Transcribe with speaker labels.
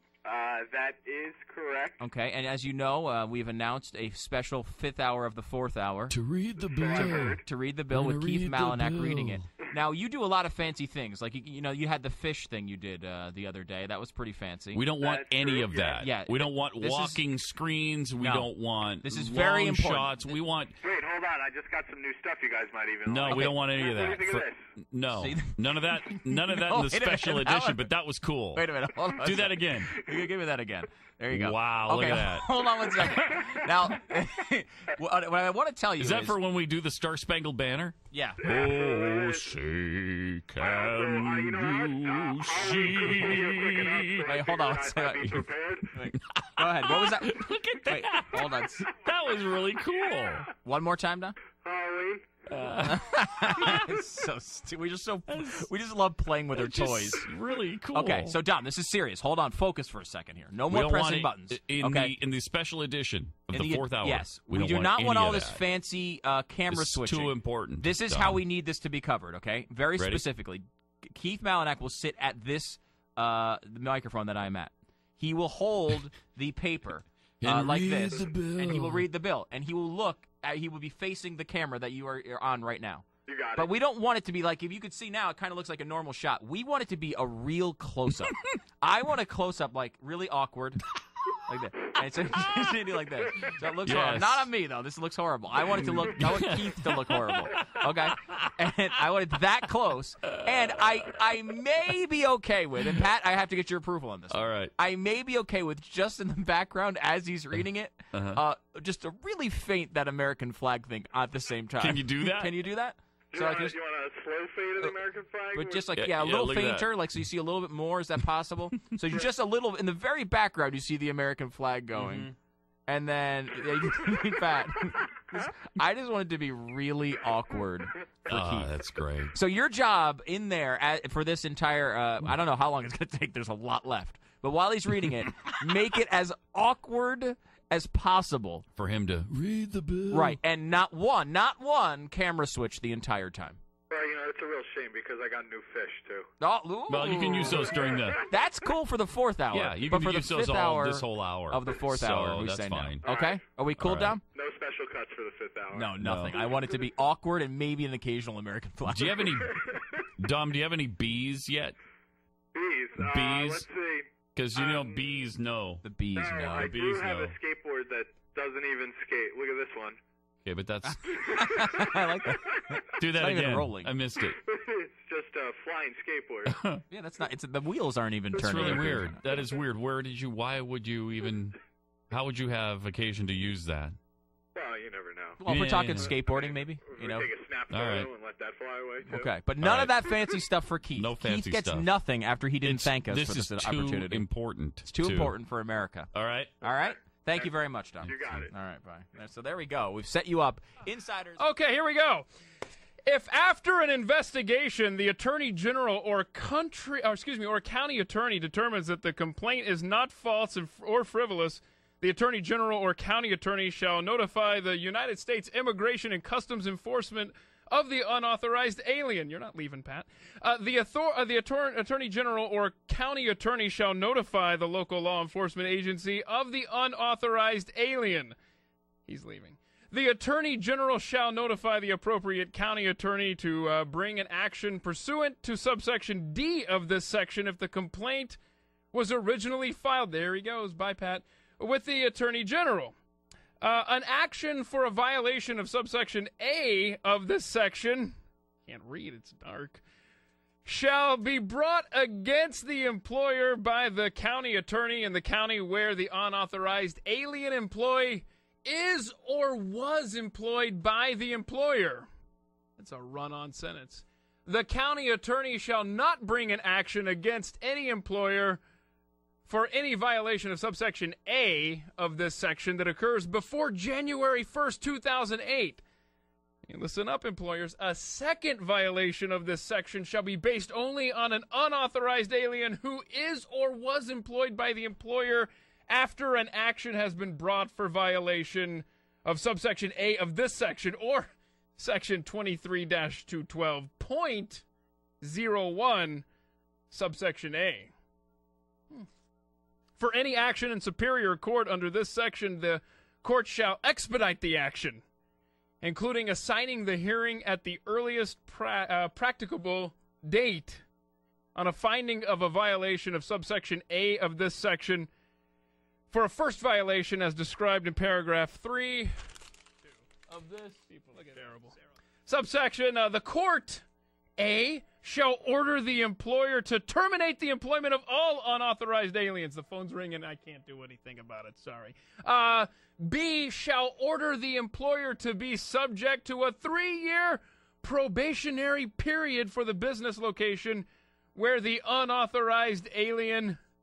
Speaker 1: Uh, that is correct.
Speaker 2: Okay, and as you know, uh, we've announced a special fifth hour of the fourth hour
Speaker 3: To read the bill.
Speaker 1: heard.
Speaker 2: to read the bill with Keith Malinak reading it. Now you do a lot of fancy things, like you, you know, you had the fish thing you did uh, the other day. That was pretty fancy.
Speaker 3: We don't want
Speaker 1: That's
Speaker 3: any
Speaker 1: true,
Speaker 3: of that.
Speaker 2: Yeah.
Speaker 3: We don't want
Speaker 2: This is-
Speaker 3: walking screens. We
Speaker 2: No.
Speaker 3: don't want
Speaker 2: This is
Speaker 3: long
Speaker 2: very important.
Speaker 3: shots. We want
Speaker 1: Wait, hold on. I just got some new stuff you guys might even
Speaker 3: no.
Speaker 1: like.
Speaker 3: We don't want any of
Speaker 1: What do you
Speaker 3: that.
Speaker 1: think of this?
Speaker 3: no,
Speaker 2: See?
Speaker 3: none of that. None of that
Speaker 2: No,
Speaker 3: in the
Speaker 2: wait a minute,
Speaker 3: special edition. But that was cool.
Speaker 2: Wait a minute. Hold on.
Speaker 3: Do that again.
Speaker 2: You can give me that again. There you go.
Speaker 3: Wow, look
Speaker 2: Okay,
Speaker 3: at that.
Speaker 2: Hold on one second. Now, what what I want to tell you
Speaker 3: Is that for when we do the Star Spangled Banner?
Speaker 2: yeah.
Speaker 3: Oh, say
Speaker 1: so,
Speaker 3: can
Speaker 1: you know
Speaker 3: you
Speaker 1: Halloween's coming here quick enough,
Speaker 3: see?
Speaker 1: so
Speaker 2: Wait, hold on.
Speaker 1: figured I'd- I'd be prepared.
Speaker 2: Wait, Go ahead. What was that?
Speaker 3: Look at
Speaker 2: Wait,
Speaker 3: that.
Speaker 2: hold on.
Speaker 3: That was really cool.
Speaker 2: One more time, now.
Speaker 1: Halloween.
Speaker 2: It's so stu- we just so we just love playing with our
Speaker 3: Just
Speaker 2: toys.
Speaker 3: really cool.
Speaker 2: Okay, so Dom, this is serious. Hold on, focus for a second here. No more pressing buttons.
Speaker 3: in
Speaker 2: okay.
Speaker 3: the in the special edition of
Speaker 2: In
Speaker 3: the fourth hour.
Speaker 2: Yes,
Speaker 3: we,
Speaker 2: we,
Speaker 3: don't want
Speaker 2: not
Speaker 3: any
Speaker 2: want all
Speaker 3: of
Speaker 2: this
Speaker 3: that.
Speaker 2: fancy uh, camera
Speaker 3: This is
Speaker 2: switching.
Speaker 3: too important.
Speaker 2: This is
Speaker 3: Dom.
Speaker 2: how we need this to be covered. Okay, very
Speaker 3: Ready?
Speaker 2: specifically. Keith Malinak will sit at this uh, the microphone that I'm at. He will hold the paper uh,
Speaker 3: And
Speaker 2: like
Speaker 3: read
Speaker 2: this,
Speaker 3: the
Speaker 2: and he will read the bill, and he will look. At, he would be facing the camera that you are are on right now.
Speaker 1: You got it.
Speaker 2: But we don't want it to be like if you could see now, it kind of looks like a normal shot. We want it to be a real close up. I want a close up like really awkward, like that. And so he's sitting like that. So it looks horrible. Not on me though. This looks horrible. I want it to look. I want Keith to look horrible. Okay, and I want it that close. And I I may be okay with. And Pat, I have to get your approval on this.
Speaker 3: All right.
Speaker 2: I may be okay with just in the background as he's reading it,
Speaker 3: Uh-huh.
Speaker 2: uh, just a really faint that American flag thing at the same time.
Speaker 3: Can you do that?
Speaker 2: Can you do that?
Speaker 1: You
Speaker 2: So I
Speaker 1: want,
Speaker 2: just,
Speaker 1: you want a slow fade of the American flag?
Speaker 2: but just like
Speaker 3: Yeah,
Speaker 2: yeah, a little
Speaker 3: look
Speaker 2: fainter, like so you see a little bit more. Is that possible? so you just a little in the very background, you see the American flag going,
Speaker 3: Mm-hmm.
Speaker 2: and then yeah, you Pat. this- I just wanted to be really awkward for
Speaker 3: Ah,
Speaker 2: Keith.
Speaker 3: that's great.
Speaker 2: So your job in there at, for this entire uh, I don't know how long it's going to take. There's a lot left, but while he's reading it, make it as awkward as possible.
Speaker 3: For him to read the bill.
Speaker 2: Right, and not one, not one camera switch the entire time.
Speaker 1: Well, you know, it's a real shame because I got new fish too.
Speaker 2: Oh,
Speaker 3: Well, you can use those during the.
Speaker 2: That's cool for the fourth hour.
Speaker 3: Yeah, you
Speaker 2: but
Speaker 3: can
Speaker 2: for
Speaker 3: use
Speaker 2: the
Speaker 3: those
Speaker 2: fifth
Speaker 3: all
Speaker 2: hour
Speaker 3: this whole hour
Speaker 2: of the fourth
Speaker 3: so
Speaker 2: hour. We
Speaker 3: that's
Speaker 2: say no.
Speaker 3: fine.
Speaker 2: Okay, are we cool,
Speaker 3: All right.
Speaker 2: Dom?
Speaker 1: No special cuts for the fifth hour.
Speaker 2: No, nothing. I want it to be awkward and maybe an occasional American flag.
Speaker 3: Do you have any, Dom? Do you have any bees yet?
Speaker 1: Bees. Uh,
Speaker 3: Bees?
Speaker 1: Let's see.
Speaker 3: Because you know
Speaker 1: Um,
Speaker 3: bees know.
Speaker 2: the bees?
Speaker 1: No,
Speaker 2: No.
Speaker 1: I
Speaker 3: bees
Speaker 1: do have
Speaker 3: know.
Speaker 1: a skateboard that doesn't even skate. Look at this one.
Speaker 3: Okay, but that's
Speaker 2: I like that.
Speaker 3: do that
Speaker 2: not even
Speaker 3: again.
Speaker 2: rolling.
Speaker 3: I missed it.
Speaker 1: it's just a flying skateboard.
Speaker 2: Yeah, that's not. It's the wheels aren't even
Speaker 3: That's
Speaker 2: turning.
Speaker 3: really weird. That is weird. Where did you? Why would you even? How would you have occasion to use that?
Speaker 1: well, you never know.
Speaker 2: Well, if we're
Speaker 3: Yeah,
Speaker 2: talking
Speaker 3: yeah.
Speaker 2: skateboarding, maybe you know.
Speaker 1: take a snap
Speaker 3: All
Speaker 1: photo
Speaker 3: right.
Speaker 1: and let that fly away too.
Speaker 2: Okay, but none
Speaker 3: All right.
Speaker 2: of that fancy stuff for Keith.
Speaker 3: No fancy
Speaker 2: Keith gets
Speaker 3: stuff.
Speaker 2: nothing after he didn't
Speaker 3: It's-
Speaker 2: thank us
Speaker 3: this
Speaker 2: for
Speaker 3: is
Speaker 2: this
Speaker 3: too
Speaker 2: opportunity.
Speaker 3: important.
Speaker 2: it's too important for America.
Speaker 3: All right.
Speaker 2: All right. Thank you very much, Don.
Speaker 1: You got it.
Speaker 2: All right, bye. So there we go. We've set you up. Insiders.
Speaker 4: Okay, here we go. If after an investigation, the attorney general or country, or excuse me, or county attorney determines that the complaint is not false or frivolous, the attorney general or county attorney shall notify the United States Immigration and Customs Enforcement of the unauthorized alien. You're not leaving, Pat. Uh, the author- uh, the attor- attorney general or county attorney shall notify the local law enforcement agency of the unauthorized alien. He's leaving. The Attorney General shall notify the appropriate county attorney to uh, bring an action pursuant to subsection D of this section if the complaint was originally filed. There he goes. Bye, Pat. With the Attorney General. Uh, an action for a violation of subsection A of this section. Can't read, it's dark. Shall be brought against the employer by the county attorney in the county where the unauthorized alien employee is or was employed by the employer. That's a run on sentence. The county attorney shall not bring an action against any employer for any violation of subsection A of this section that occurs before January 1st, 2008. And listen up, employers. A second violation of this section shall be based only on an unauthorized alien who is or was employed by the employer after an action has been brought for violation of subsection A of this section or section 23 212.01, subsection A. For any action in superior court under this section, the court shall expedite the action including assigning the hearing at the earliest pra- uh, practicable date on a finding of a violation of subsection A of this section for a first violation as described in paragraph 3 of this. People look terrible. Subsection uh, the court A shall order the employer to terminate the employment of all unauthorized aliens. The phone's ringing. I can't do anything about it. Sorry. Uh, B shall order the employer to be subject to a three year probationary period for the business location where the unauthorized alien